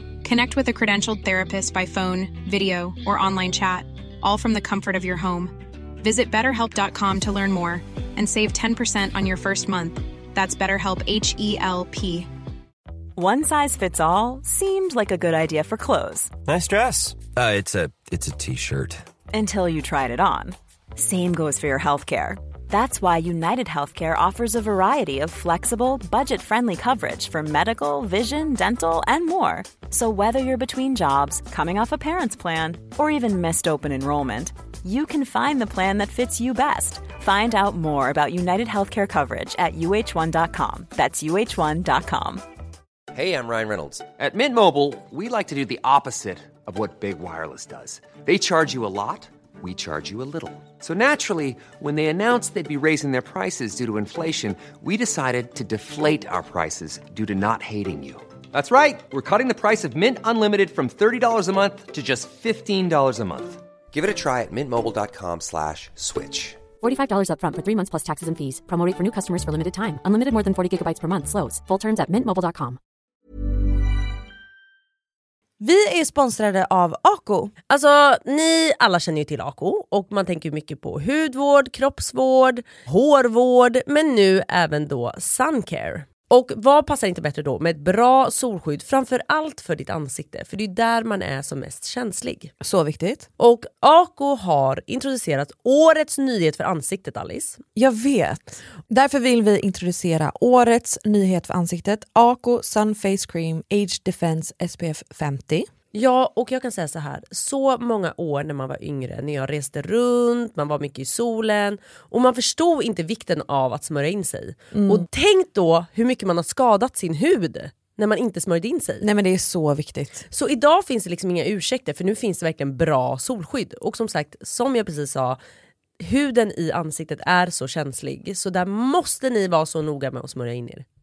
Connect with a credentialed therapist by phone, video, or online chat, all from the comfort of your home. Visit betterhelp.com to learn more and save 10% on your first month. That's BetterHelp H E L P. One size fits all seemed like a good idea for clothes Nice dress. Uh, it's a it's a t-shirt. until you tried it on. Same goes for your healthcare. That's why United Healthcare offers a variety of flexible, budget friendly coverage for medical, vision, dental, and more. So, whether you're between jobs, coming off a parent's plan, or even missed open enrollment, you can find the plan that fits you best. Find out more about United Healthcare coverage at uh1.com. That's uh1.com. Hey, I'm Ryan Reynolds. At Mint Mobile, we like to do the opposite of what Big Wireless does. They charge you a lot, we charge you a little. So naturally, when they announced they'd be raising their prices due to inflation, we decided to deflate our prices due to not hating you. That's right. We're cutting the price of Mint Unlimited from $30 a month to just $15 a month. Give it a try at mintmobile.com slash switch. $45 upfront for three months plus taxes and fees. Promo rate for new customers for limited time. Unlimited more than 40 gigabytes per month. Slows. Full terms at mintmobile.com. Vi är sponsrade av Ako. Alltså ni alla känner ju till Ako och man tänker ju mycket på hudvård, kroppsvård, hårvård men nu även då suncare. Och vad passar inte bättre då med ett bra solskydd framför allt för ditt ansikte för det är ju där man är som mest känslig. Så viktigt. Och Ako har introducerat årets nyhet för ansiktet Alice. Jag vet. Därför vill vi introducera årets nyhet för ansiktet. Ako Sun Face Cream Age Defense SPF 50. Ja, och jag kan säga så här. Så många år när man var yngre, när jag reste runt, man var mycket i solen och man förstod inte vikten av att smörja in sig. Och tänk då hur mycket man har skadat sin hud när man inte smörjde in sig. Nej men det är så viktigt. Så idag finns det liksom inga ursäkter för nu finns det verkligen bra solskydd. Och som sagt, som jag precis sa, huden i ansiktet är så känslig så där måste ni vara så noga med att smörja in er.